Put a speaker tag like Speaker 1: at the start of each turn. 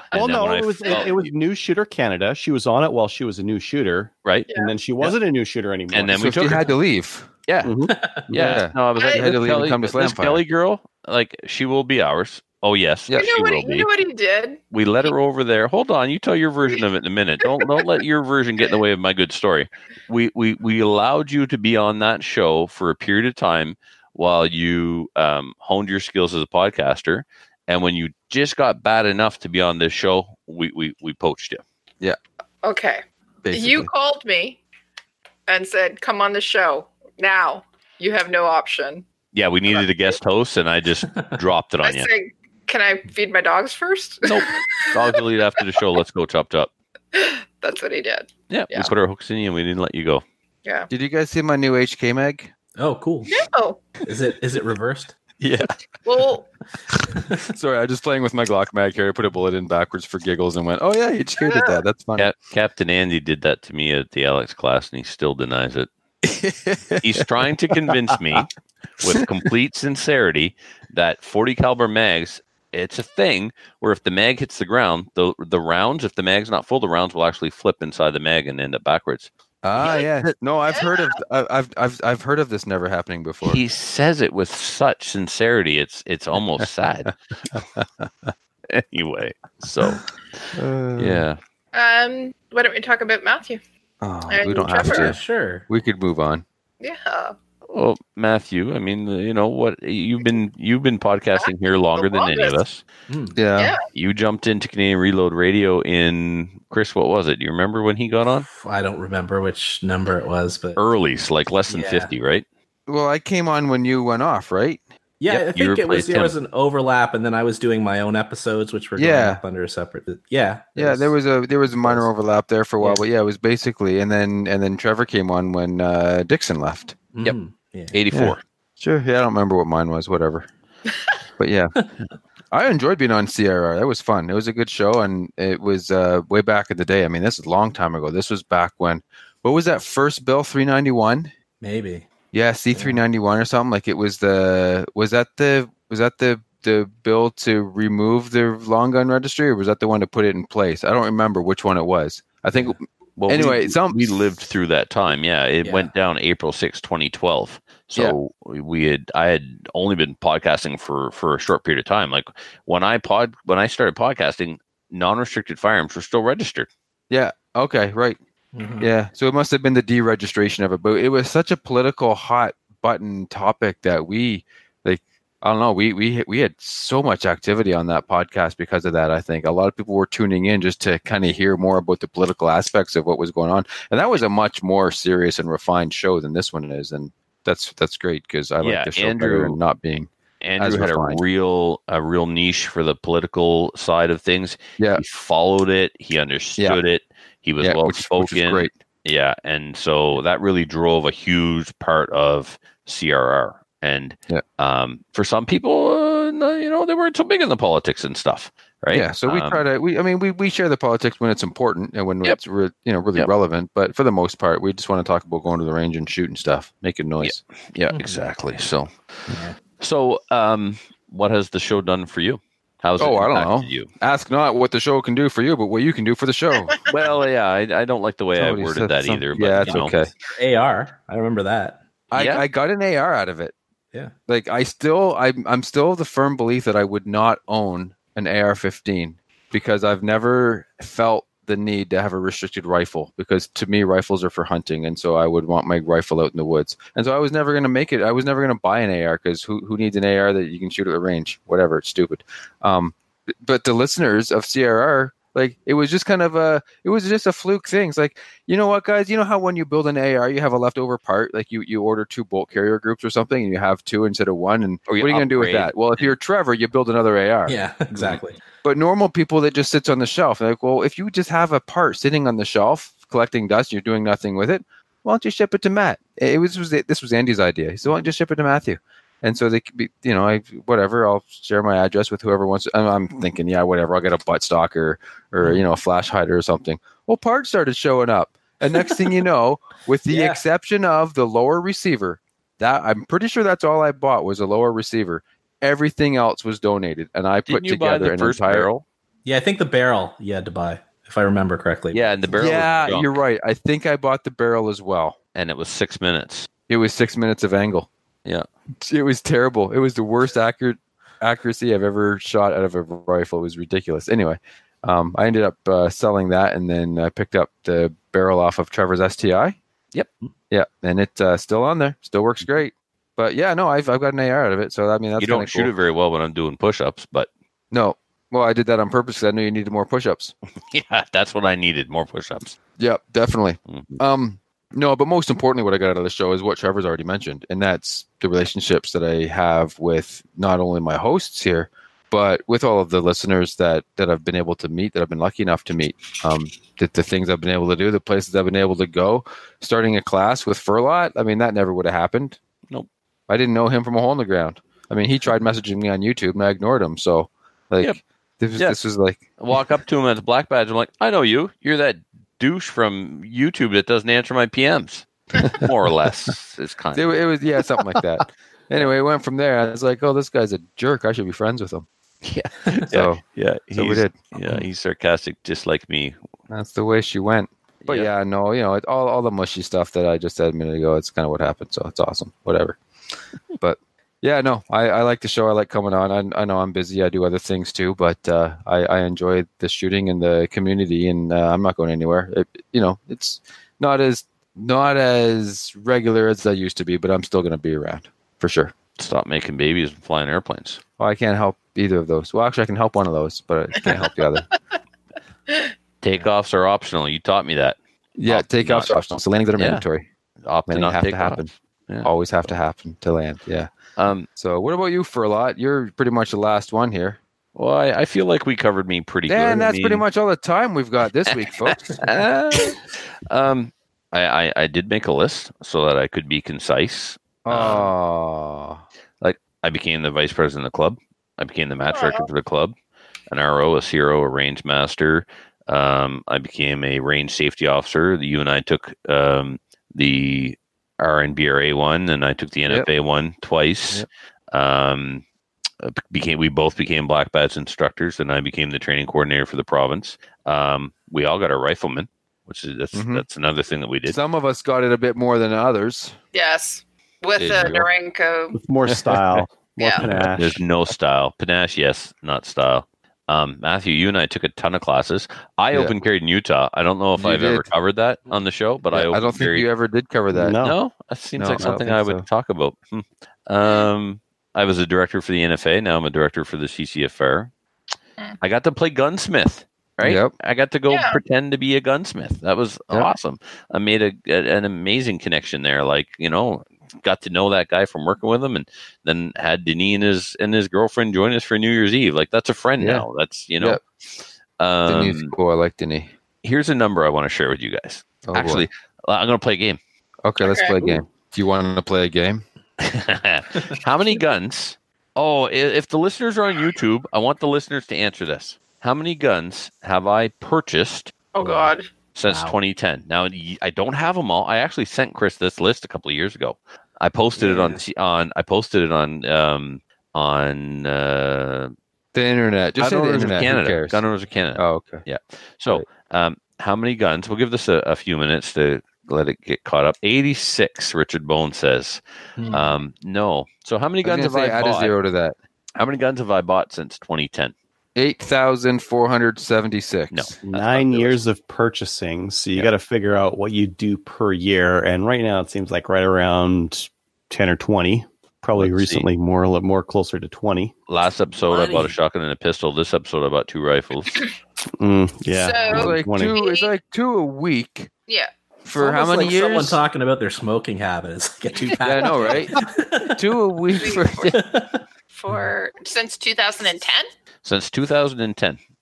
Speaker 1: Well, no,
Speaker 2: when I
Speaker 1: it was
Speaker 2: felt-
Speaker 1: it, it was New Shooter Canada. She was on it while she was a new shooter,
Speaker 2: right,
Speaker 1: and then she wasn't a new shooter anymore.
Speaker 2: and then
Speaker 3: So
Speaker 2: we
Speaker 3: she
Speaker 2: her.
Speaker 3: had to leave.
Speaker 2: Yeah,
Speaker 1: Mhm.
Speaker 2: yeah.
Speaker 3: Yeah.
Speaker 2: No, I was like,
Speaker 4: I-
Speaker 3: Had to
Speaker 2: this
Speaker 3: leave and
Speaker 2: Kelly,
Speaker 3: come to
Speaker 2: this
Speaker 3: Slamfire.
Speaker 2: Kelly girl, like she will be ours. Oh yes,
Speaker 3: Yeah,
Speaker 4: you know
Speaker 2: she
Speaker 4: what?
Speaker 2: will
Speaker 4: He,
Speaker 2: be.
Speaker 4: you know what he did?
Speaker 2: we let her over there. Hold on, you tell your version of it in a minute. Don't don't let your version get in the way of my good story. We we we allowed you to be on that show for a period of time while you um, honed your skills as a podcaster, and when you just got bad enough to be on this show, we we we poached you. Yeah.
Speaker 4: Okay.
Speaker 3: Basically.
Speaker 4: You called me and said, "Come on the show now." You have no option.
Speaker 2: Yeah, we needed a guest host, and I just dropped it
Speaker 4: I
Speaker 2: on you.
Speaker 4: said, "Can I feed my dogs first?
Speaker 2: Nope, dogs will eat after the show. Let's go chop chop.
Speaker 4: That's what he did.
Speaker 2: Yeah,
Speaker 4: Yeah.
Speaker 2: we put our hooks in you, and we didn't let you go.
Speaker 4: Yeah.
Speaker 3: Did you guys see my new HK mag?
Speaker 5: Oh, cool.
Speaker 4: No.
Speaker 5: Is it is it reversed?
Speaker 3: Yeah.
Speaker 4: Well,
Speaker 3: Sorry, I was just playing with my Glock mag here. I put a bullet in backwards for giggles and went, "Oh yeah, HK did that. That's funny."
Speaker 2: Cap- Captain Andy did that to me at the Alex class, and he still denies it. He's trying to convince me with complete sincerity that 40 caliber mags it's a thing where if the mag hits the ground the the rounds if the mag's not full the rounds will actually flip inside the mag and end up backwards
Speaker 3: Ah, yeah. No, I've heard of I- I've I've I've heard of this never happening before.
Speaker 2: he says it with such sincerity it's it's almost sad anyway so
Speaker 3: Uh,
Speaker 2: yeah
Speaker 4: um, why don't we talk about Matthew?
Speaker 3: Oh,
Speaker 4: And
Speaker 3: we don't have
Speaker 4: Trevor.
Speaker 3: to.
Speaker 5: Sure.
Speaker 3: We could move on.
Speaker 4: Yeah.
Speaker 2: well matthew i mean uh, you know what you've been you've been podcasting here longer than any of us
Speaker 3: Yeah.
Speaker 4: Yeah.
Speaker 2: you jumped into canadian reload radio in chris what was it do you remember when he got on
Speaker 5: I don't remember which number it was, but
Speaker 2: early, so like less than
Speaker 5: Yeah.
Speaker 2: 50, right?
Speaker 3: Well, I came on when you went off, right?
Speaker 5: Yeah,
Speaker 2: Yep,
Speaker 5: I think it was there
Speaker 2: him.
Speaker 5: was an overlap, and then I was doing my own episodes, which were going
Speaker 3: Yeah.
Speaker 5: up under a separate. Yeah, it
Speaker 3: Yeah, there was a there was a minor overlap there for a while, but yeah, it was basically and then and then Trevor came on when uh, Dixon left.
Speaker 2: Yep.
Speaker 5: Mhm, Yeah.
Speaker 2: 84.
Speaker 3: Yeah. Sure, yeah, I don't remember what mine was, whatever. but yeah. I enjoyed being on CRR. That was fun. It was a good show, and it was uh, way back in the day. I mean, this is a long time ago. This was back when, what was that first bill? Three ninety one.
Speaker 5: Maybe.
Speaker 3: Yeah, C three ninety one or something. Like it was the was that the was that the the bill to remove the long gun registry, or was that the one to put it in place? I don't remember which one it was. I think.
Speaker 2: Well,
Speaker 3: anyway,
Speaker 2: we,
Speaker 3: some
Speaker 2: we lived through that time. Yeah, it
Speaker 5: Yeah.
Speaker 2: went down April 6, 2012. So we had I had only been podcasting for for a short period of time. Like when I pod when I started podcasting, non-restricted firearms were still registered.
Speaker 3: Yeah. Okay. Right.
Speaker 5: Mhm.
Speaker 3: Yeah. So it must have been the deregistration of it, but it was such a political hot button topic that we like. I don't know. We we we had so much activity on that podcast because of that. I think a lot of people were tuning in just to kind of hear more about the political aspects of what was going on, and that was a much more serious and refined show than this one is, and that's that's great because I like the show
Speaker 2: Andrew-
Speaker 3: better and not being.
Speaker 2: Andrew had
Speaker 3: refined.
Speaker 2: a real a real niche for the political side of things.
Speaker 3: Yeah.
Speaker 2: He followed it. He understood it. He was
Speaker 3: Yeah,
Speaker 2: well
Speaker 3: which- which is
Speaker 2: spoken.
Speaker 3: great.
Speaker 2: Yeah, and so that really drove a huge part of CRR. And
Speaker 3: Yeah.
Speaker 2: um, for some people, uh, you know, they weren't so big in the politics and stuff, right?
Speaker 3: Yeah, so we
Speaker 2: Um,
Speaker 3: try to. We, I mean, we, we share the politics when it's important and when
Speaker 2: Yep.
Speaker 3: it's re, you know really
Speaker 2: Yep.
Speaker 3: relevant. But for the most part, we just want to talk about going to the range and shooting stuff, making noise.
Speaker 2: Yeah, exactly. So, so um, what has the show done for you? How's it
Speaker 3: Oh, I don't know.
Speaker 2: you?
Speaker 3: Ask not what the show can do for you, but what you can do for the show.
Speaker 2: Well, yeah, I, I don't like the way I worded that
Speaker 3: some-
Speaker 2: either. But,
Speaker 3: yeah, it's
Speaker 2: you know,
Speaker 3: okay.
Speaker 5: AR. I remember that.
Speaker 3: I,
Speaker 2: Yeah.
Speaker 3: I got an AR out of it.
Speaker 5: Yeah.
Speaker 3: Like I still, I'm I'm still of the firm belief that I would not own an AR-15 because I've never felt the need to have a restricted rifle because to me rifles are for hunting. And so I would want my rifle out in the woods. And so I was never going to make it I was never going to buy an AR because who, who needs an AR that you can shoot at the range? Whatever it's stupid. Um but the listeners of CRR like it was just kind of a it was just a fluke thing. It's like you know what guys? You know how when you build an AR you have a leftover part like you you order two bolt carrier groups or something and you have two instead of one? And what are you going to do with that? Well if you're Trevor you build another AR
Speaker 5: Yeah, exactly.
Speaker 3: But normal people that just sits on the shelf, like, well, if you just have a part sitting on the shelf collecting dust, you're doing nothing with it. Why don't you ship it to Matt? It was, was this was Andy's idea. He said, why don't you just ship it to Matthew? And so they could be, you know, I whatever. I'll share my address with whoever wants. I'm, I'm thinking, yeah, whatever. I'll get a butt stock or, or you know, a flash hider or something. Well, parts started showing up, and next thing you know, with the
Speaker 5: Yeah.
Speaker 3: exception of the lower receiver, that I'm pretty sure that's all I bought was a lower receiver. Everything else was donated, and I put
Speaker 2: Didn't you buy
Speaker 3: together
Speaker 2: the
Speaker 3: an
Speaker 2: first
Speaker 3: entire.
Speaker 2: barrel?
Speaker 5: Yeah, I think the barrel you had to buy, if I remember correctly.
Speaker 2: Yeah, and the barrel.
Speaker 3: Yeah,
Speaker 2: junk,
Speaker 3: you're right. I think I bought the barrel as well.
Speaker 2: and it was six minutes.
Speaker 3: It was six minutes of angle.
Speaker 2: Yeah.
Speaker 3: It was terrible. It was the worst accurate accuracy I've ever shot out of a rifle. It was ridiculous. Anyway, um, I ended up uh, selling that, and then I picked up the barrel off of Trevor's STI.
Speaker 2: Yep.
Speaker 3: Yeah, and it's uh, still on there. Still works great. But yeah, no, I've I've got an AR out of it. So I mean, that's
Speaker 2: you don't shoot
Speaker 3: cool.
Speaker 2: it very well when I'm doing push-ups, but
Speaker 3: No, well, I did that on purpose because I knew you needed more push-ups.
Speaker 2: yeah, that's what I needed. More push-ups.
Speaker 3: Yeah, definitely.
Speaker 2: Mhm.
Speaker 3: Um, no, but most importantly, what I got out of the show is what Trevor's already mentioned, and that's the relationships that I have with not only my hosts here, but with all of the listeners that that I've been able to meet, that I've been lucky enough to meet. Um, the, the things I've been able to do, the places I've been able to go, starting a class with Furlot. I mean, that never would have happened.
Speaker 2: Nope.
Speaker 3: I didn't know him from a hole in the ground. I mean, he tried messaging me on YouTube, and I ignored him. So, like,
Speaker 2: Yep.
Speaker 3: this, was,
Speaker 2: Yeah.
Speaker 3: this was like,
Speaker 2: walk up to him at the black badge. I'm like, I know you. You're that douche from YouTube that doesn't answer my PMs. More or less, is kind
Speaker 3: It,
Speaker 2: of.
Speaker 3: it was yeah, something like that. Anyway, it went from there. I was like, oh, this guy's a jerk. I should be friends with him.
Speaker 2: Yeah,
Speaker 3: So
Speaker 2: yeah.
Speaker 3: so we did.
Speaker 2: Yeah, he's sarcastic, just like me.
Speaker 3: that's the way she went. But
Speaker 2: Yeah.
Speaker 3: yeah, no, you know, it, all all the mushy stuff that I just said a minute ago. It's kind of what happened. So it's awesome. Whatever. But yeah, no, I, I like the show. I like coming on. I, I know I'm busy. I do other things too, but uh, I, I enjoy the shooting and the community, and uh, I'm not going anywhere. It, you know, it's not as not as regular as I used to be, but I'm still going to be around for sure.
Speaker 2: Stop making babies and flying airplanes.
Speaker 3: Well, I can't help either of those. Well, actually, I can help one of those, but I can't help the other.
Speaker 2: Takeoffs are optional. You taught me that.
Speaker 3: Yeah,
Speaker 2: Opt
Speaker 3: takeoffs
Speaker 2: not-
Speaker 3: are optional. So landings that are
Speaker 2: Yeah.
Speaker 3: mandatory.
Speaker 2: Opt
Speaker 3: Landing
Speaker 2: not
Speaker 3: have to happen.
Speaker 2: off. Yeah.
Speaker 3: Always have to happen to land. Yeah.
Speaker 2: Um,
Speaker 3: So what about you Furlot? You're pretty much the last one here.
Speaker 2: well, I, I feel like we covered me pretty good.
Speaker 3: And
Speaker 2: I
Speaker 3: that's pretty much all the time we've got this week, folks.
Speaker 2: Um, I, I I did make a list so that I could be concise.
Speaker 3: Oh, like
Speaker 2: I became the vice president of the club. I became the match director for the club, an RO, a CRO, a range master. Um, I became a range safety officer. The you and I took um, the RNBRA one, and I took the
Speaker 3: Yep.
Speaker 2: NFA one twice. Um, uh, became we both became black badge instructors, and I became the training coordinator for the province. Um, we all got our rifleman, which is that's
Speaker 3: Mhm.
Speaker 2: that's another thing that we did.
Speaker 3: some of us got it a bit more than others.
Speaker 4: Yes, with
Speaker 2: Did
Speaker 4: the
Speaker 2: you?
Speaker 4: Norinco.
Speaker 1: with more style, more
Speaker 4: Yeah.
Speaker 1: panache.
Speaker 2: There's no style. Panache, yes, not style. Um, Matthew, you and I took a ton of classes. I
Speaker 3: Yeah.
Speaker 2: open carried in Utah. I don't know if
Speaker 3: You
Speaker 2: I've ever covered that on the show, but I
Speaker 3: Yeah,
Speaker 2: open
Speaker 3: I don't think you ever did cover that.
Speaker 1: No.
Speaker 2: No, that seems
Speaker 3: No,
Speaker 2: like
Speaker 3: I don't
Speaker 2: something
Speaker 3: think
Speaker 2: I, would
Speaker 3: so.
Speaker 2: talk about. Hmm. Um, I was a director for the NFA. Now I'm a director for the CCFR.
Speaker 4: Hmm.
Speaker 2: I got to play gunsmith. Right,
Speaker 3: Yep.
Speaker 2: I got to go
Speaker 4: Yeah.
Speaker 2: pretend to be a gunsmith. That was
Speaker 3: Yep.
Speaker 2: awesome. I made a, a- an amazing connection there. Like you know, got to know that guy from working with him, and then had Denis and his and his girlfriend join us for New Year's Eve. Like that's a friend
Speaker 3: Yeah.
Speaker 2: now. That's you know.
Speaker 3: Yep.
Speaker 2: Um,
Speaker 3: Denis, cool. I like Denis.
Speaker 2: here's a number I want to share with you guys.
Speaker 3: Oh, boy.
Speaker 2: Actually, I'm going to play a game.
Speaker 3: okay, let's
Speaker 4: Okay.
Speaker 3: play a game. Do you want to play a game?
Speaker 2: How many guns? Oh, if the listeners are on YouTube, I want the listeners to answer this. How many guns have I purchased
Speaker 4: Oh God.
Speaker 2: Since
Speaker 5: Wow.
Speaker 2: 2010? Now, I don't have them all. I actually sent Chris this list a couple of years ago. I posted it on on. I posted it on um on uh,
Speaker 3: The internet. Just say
Speaker 2: Gun
Speaker 3: the internet.
Speaker 2: Canada. Gun Owners of Canada.
Speaker 3: Oh, okay. Yeah.
Speaker 2: So, um, how many guns? We'll give this a, a few minutes to let it get caught up. 86, Richard Bone says.
Speaker 5: Hmm.
Speaker 2: Um, no. So, how many guns have
Speaker 3: say
Speaker 2: I
Speaker 3: add a zero to that.
Speaker 2: How many guns have I bought since 2010?
Speaker 3: Eight thousand four hundred seventy-six.
Speaker 2: No.
Speaker 1: Nine years of purchasing, so you
Speaker 3: Yeah.
Speaker 1: got to figure out what you do per year. And right now, it seems like right around ten or twenty. Probably
Speaker 2: Let's see.
Speaker 1: recently, more a little more closer to twenty.
Speaker 2: Last episode, I bought a shotgun and a pistol. This episode, I bought two rifles.
Speaker 1: Mm, yeah,
Speaker 4: So-
Speaker 3: It's like
Speaker 1: 20.
Speaker 3: two. It's like two a week
Speaker 4: Yeah.
Speaker 3: for how many
Speaker 5: like
Speaker 3: years?
Speaker 5: Someone talking about their smoking habit. It's like a two pack.
Speaker 3: Yeah, I know, right? two a week for.
Speaker 4: For since 2010.
Speaker 2: Since 2010.